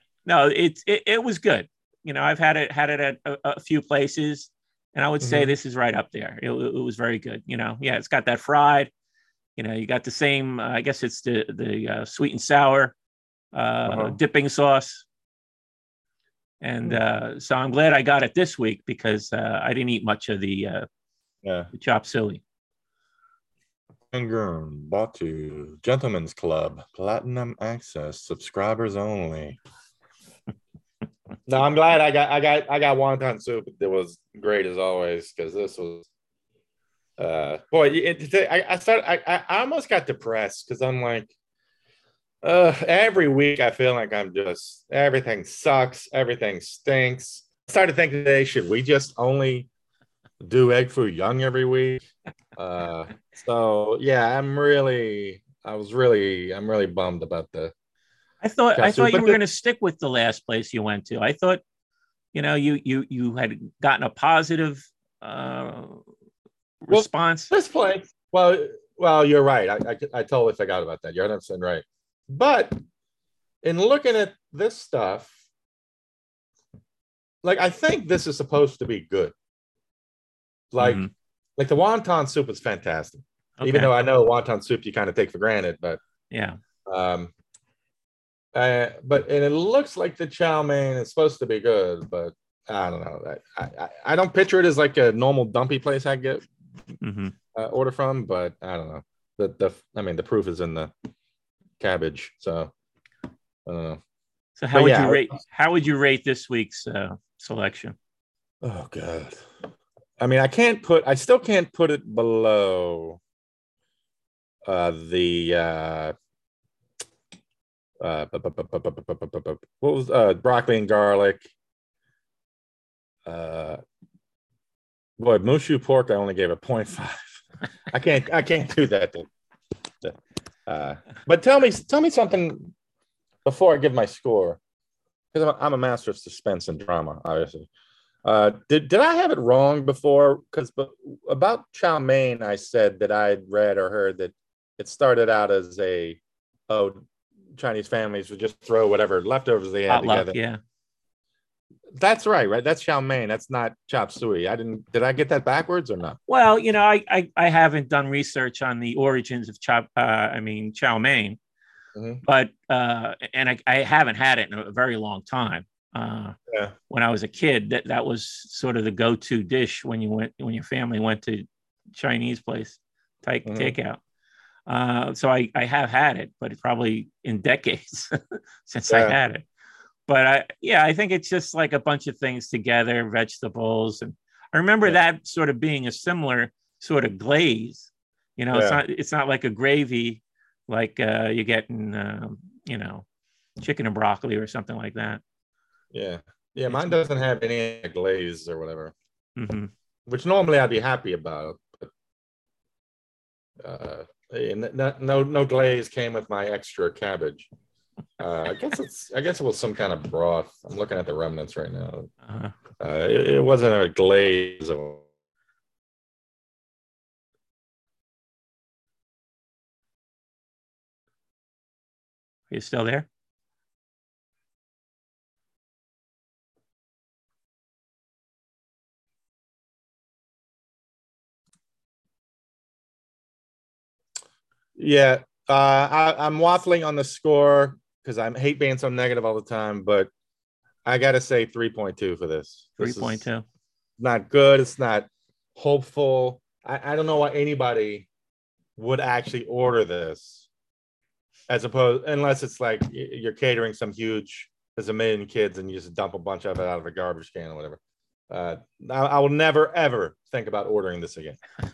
No, it, it it was good. You know, I've had it had it at a, a few places, and I would say Mhm. this is right up there. It, it was very good. You know, yeah, it's got that fried. You know, you got the same. Uh, I guess it's the the uh, sweet and sour uh, Uh-huh. dipping sauce. And Hmm. uh, so I'm glad I got it this week because uh, I didn't eat much of the, uh, Yeah. the. Fangirl, Batu, Gentlemen's Club, Platinum Access, subscribers only. No, I'm glad I got I got I got wonton soup. It was great as always because this was uh boy it, it- I, I started I, I almost got depressed because I'm like uh every week I feel like I'm just everything sucks, everything stinks. I started thinking today, should we just only do egg foo young every week? Uh so yeah, I'm really I was really I'm really bummed about the I thought I thought you were going to stick with the last place you went to. I thought, you know, you you you had gotten a positive uh, Well, response. this place. Well, well, you're right. I, I, I totally forgot about that. You're 100 percent right. But in looking at this stuff, like I think this is supposed to be good. Like, Mhm. like the wonton soup is fantastic. Okay. Even though I know wonton soup you kind of take for granted, but yeah, um, uh, but and it looks like the chow mein is supposed to be good, but I don't know. I, I, I don't picture it as like a normal dumpy place I get hmm uh, order from, but I don't know. The the I mean the proof is in the cabbage, so I don't know. So how But would yeah, you rate? How would you rate this week's uh, selection? Oh god. I mean, I can't put I still can't put it below uh the uh uh, what was uh, broccoli and garlic. Uh, boy, mushu pork. I only gave a 0.5. I can't. I can't do that. To, uh, but tell me, tell me something before I give my score, because I'm, I'm, a master of suspense and drama, obviously. Uh, did did I have it wrong before? Because about chow mein, I said that I'd read or heard that it started out as a oh chinese families would just throw whatever leftovers they had Potluck, together yeah. that's right, right? That's chow mein. That's not chop suey. I didn't. Did I get that backwards or not? Well, you know, I, I I haven't done research on the origins of chop. Uh, I mean, chow mein, Mhm. but uh, and I, I haven't had it in a very long time. Uh, Yeah. When I was a kid, that that was sort of the go-to dish when you went when your family went to Chinese place, take Mhm. takeout. Uh, so I I have had it, but probably in decades since I had it. But I yeah, I think it's just like a bunch of things together, vegetables, and I remember Yeah. that sort of being a similar sort of glaze. You know, it's not it's not like a gravy like uh, you get in um, you know chicken and broccoli or something like that. Yeah, yeah. Mine doesn't have any glaze or whatever, hmm which normally I'd be happy about. But, uh, no, no, no glaze came with my extra cabbage. Uh, I guess it's. I guess it was some kind of broth. I'm looking at the remnants right now. Uh, Uh, it, it wasn't a glaze. Of, are you still there? Yeah, uh, I, I'm waffling on the score because I hate being so negative all the time, but I gotta say 3.2 for this. Three This is point two. Not good. It's not hopeful. I, I don't know why anybody would actually order this, as opposed unless it's like you're catering some huge. There's a million kids and you just dump a bunch of it out of a garbage can or whatever. Uh, I, I will never ever think about ordering this again.